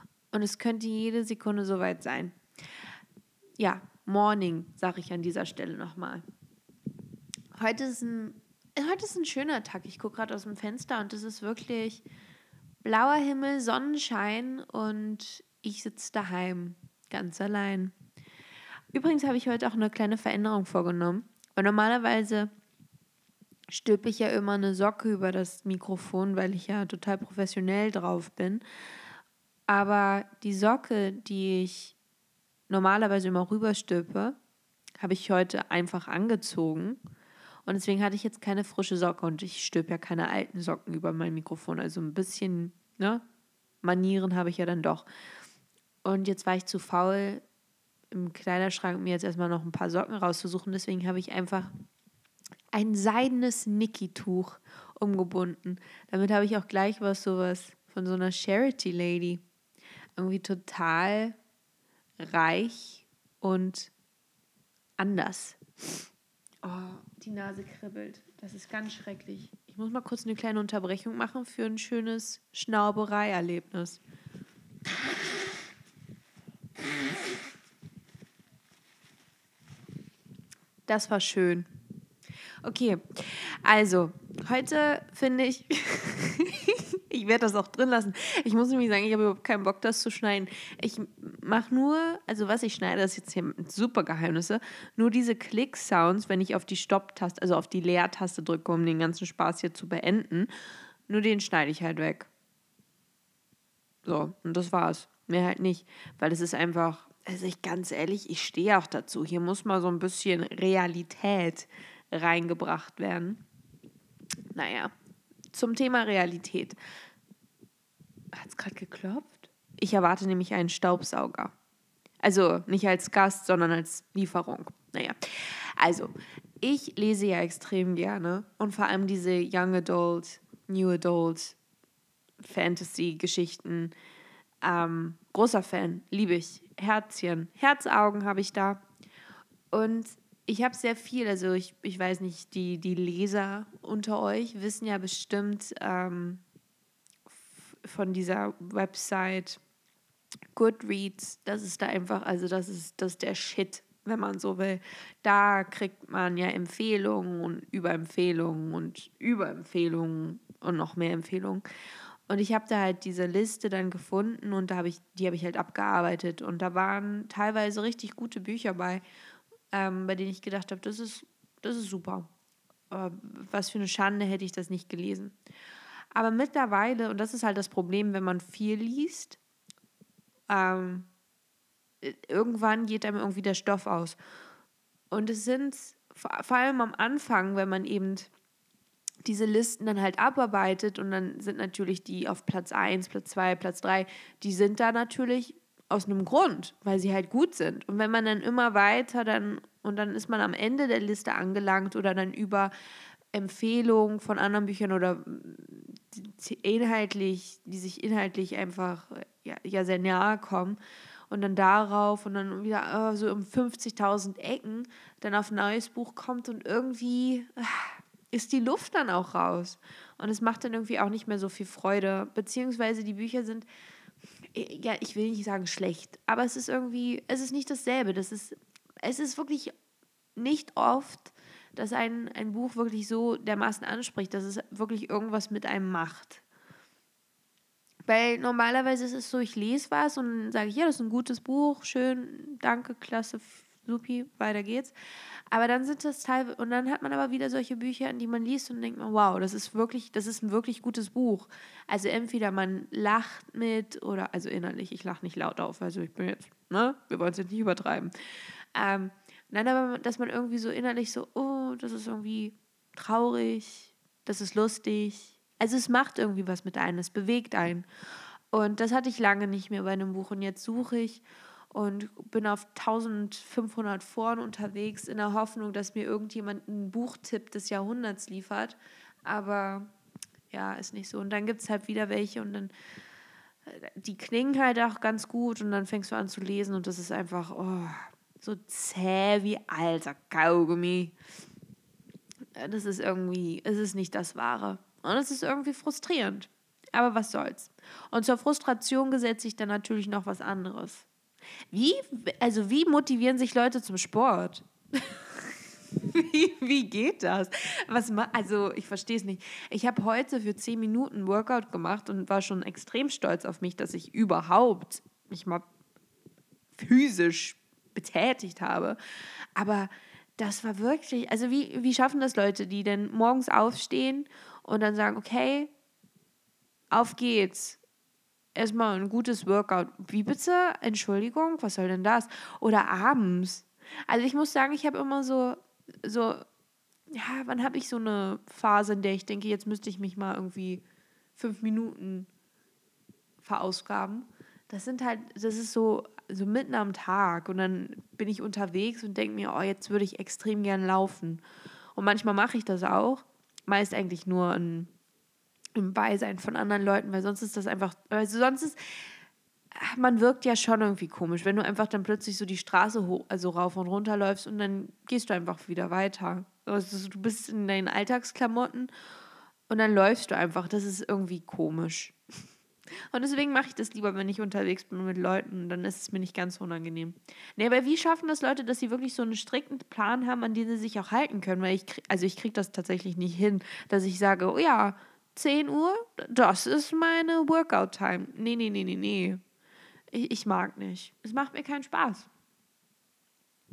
und es könnte jede Sekunde soweit sein. Ja, Morning, sage ich an dieser Stelle nochmal. Heute ist ein, heute ist ein schöner Tag. Ich gucke gerade aus dem Fenster und es ist wirklich blauer Himmel, Sonnenschein und ich sitze daheim, ganz allein. Übrigens habe ich heute auch eine kleine Veränderung vorgenommen. Weil normalerweise stülpe ich ja immer eine Socke über das Mikrofon, weil ich ja total professionell drauf bin. Aber die Socke, die ich normalerweise immer rüberstülpe, habe ich heute einfach angezogen. Und deswegen hatte ich jetzt keine frische Socke und ich stülpe ja keine alten Socken über mein Mikrofon. Also ein bisschen, ne? Manieren habe ich ja dann doch. Und jetzt war ich zu faul, im Kleiderschrank mir jetzt erstmal noch ein paar Socken rauszusuchen. Deswegen habe ich einfach ein seidenes Niki-Tuch umgebunden. Damit habe ich auch gleich was sowas von so einer Charity Lady. Irgendwie total reich und anders. Oh, die Nase kribbelt. Das ist ganz schrecklich. Ich muss mal kurz eine kleine Unterbrechung machen für ein schönes Schnauberei-Erlebnis. Das war schön. Okay, also heute finde ich, ich werde das auch drin lassen. Ich muss nämlich sagen, ich habe überhaupt keinen Bock, das zu schneiden. Ich mache nur, also was ich schneide, das ist jetzt hier super Geheimnisse, nur diese Klick-Sounds, wenn ich auf die Stopp-Taste, also auf die Leertaste drücke, um den ganzen Spaß hier zu beenden. Nur den schneide ich halt weg. So, und das war's. Mehr halt nicht, weil es ist einfach also ich ganz ehrlich, ich stehe auch dazu. Hier muss mal so ein bisschen Realität reingebracht werden. Naja, zum Thema Realität. Hat es gerade geklopft? Ich erwarte nämlich einen Staubsauger. Also nicht als Gast, sondern als Lieferung. Naja, also ich lese ja extrem gerne und vor allem diese Young Adult, New Adult Fantasy-Geschichten ähm, großer Fan, liebe ich. Herzchen, Herzaugen habe ich da. Und ich habe sehr viel, also ich, ich weiß nicht, die, die Leser unter euch wissen ja bestimmt ähm, von dieser Website Goodreads, das ist da einfach, also das ist, das ist der Shit, wenn man so will. Da kriegt man ja Empfehlungen und Überempfehlungen und Überempfehlungen und noch mehr Empfehlungen. Und ich habe da halt diese Liste dann gefunden und da habe ich, die habe ich halt abgearbeitet. Und da waren teilweise richtig gute Bücher bei, ähm, bei denen ich gedacht habe, das ist, das ist super. Äh, was für eine Schande hätte ich das nicht gelesen. Aber mittlerweile, und das ist halt das Problem, wenn man viel liest, ähm, irgendwann geht einem irgendwie der Stoff aus. Und es sind vor allem am Anfang, wenn man eben diese Listen dann halt abarbeitet und dann sind natürlich die auf Platz 1, Platz 2, Platz 3, die sind da natürlich aus einem Grund, weil sie halt gut sind. Und wenn man dann immer weiter dann und dann ist man am Ende der Liste angelangt oder dann über Empfehlungen von anderen Büchern oder inhaltlich, die sich inhaltlich einfach ja, ja sehr nahe kommen und dann darauf und dann wieder oh, so um 50.000 Ecken dann auf ein neues Buch kommt und irgendwie ach, ist die Luft dann auch raus. Und es macht dann irgendwie auch nicht mehr so viel Freude. Beziehungsweise die Bücher sind, ja, ich will nicht sagen schlecht, aber es ist irgendwie, es ist nicht dasselbe. Das ist, es ist wirklich nicht oft, dass ein, ein Buch wirklich so dermaßen anspricht, dass es wirklich irgendwas mit einem macht. Weil normalerweise ist es so, ich lese was und sage ich, ja, das ist ein gutes Buch, schön, danke, klasse, supi, weiter geht's. Aber dann sind das teilweise, und dann hat man aber wieder solche Bücher, die man liest und denkt wow, das ist wirklich, das ist ein wirklich gutes Buch. Also entweder man lacht mit oder, also innerlich, ich lache nicht laut auf, also ich bin jetzt, ne, wir wollen es jetzt nicht übertreiben. Ähm, nein, aber dass man irgendwie so innerlich so, oh, das ist irgendwie traurig, das ist lustig. Also es macht irgendwie was mit einem, es bewegt einen. Und das hatte ich lange nicht mehr bei einem Buch und jetzt suche ich und bin auf 1500 Foren unterwegs in der Hoffnung, dass mir irgendjemand einen Buchtipp des Jahrhunderts liefert. Aber ja, ist nicht so. Und dann gibt es halt wieder welche und dann, äh, die klingen halt auch ganz gut und dann fängst du an zu lesen und das ist einfach oh, so zäh wie alter Kaugummi. das ist irgendwie, es ist nicht das Wahre. Und es ist irgendwie frustrierend. Aber was soll's. Und zur Frustration gesetzt sich dann natürlich noch was anderes. Wie, also wie motivieren sich Leute zum Sport? wie, wie geht das? Was also ich verstehe es nicht. Ich habe heute für 10 Minuten Workout gemacht und war schon extrem stolz auf mich, dass ich überhaupt mich mal physisch betätigt habe. Aber das war wirklich, also wie, wie schaffen das Leute, die denn morgens aufstehen und dann sagen, okay, auf geht's. Erstmal ein gutes Workout. Wie bitte? Entschuldigung, was soll denn das? Oder abends. Also ich muss sagen, ich habe immer so, so, ja, wann habe ich so eine Phase, in der ich denke, jetzt müsste ich mich mal irgendwie fünf Minuten verausgaben. Das sind halt, das ist so, so mitten am Tag und dann bin ich unterwegs und denke mir, oh, jetzt würde ich extrem gern laufen. Und manchmal mache ich das auch. Meist eigentlich nur in, im Beisein von anderen Leuten, weil sonst ist das einfach, also sonst ist, man wirkt ja schon irgendwie komisch, wenn du einfach dann plötzlich so die Straße hoch, also rauf und runter läufst und dann gehst du einfach wieder weiter. Also du bist in deinen Alltagsklamotten und dann läufst du einfach. Das ist irgendwie komisch. Und deswegen mache ich das lieber, wenn ich unterwegs bin mit Leuten. Dann ist es mir nicht ganz unangenehm. Nee, aber wie schaffen das Leute, dass sie wirklich so einen strikten Plan haben, an den sie sich auch halten können? Weil ich, krieg, also ich kriege das tatsächlich nicht hin, dass ich sage, oh ja, 10 Uhr, das ist meine Workout-Time. Nee, nee, nee, nee, nee. Ich, ich mag nicht. Es macht mir keinen Spaß.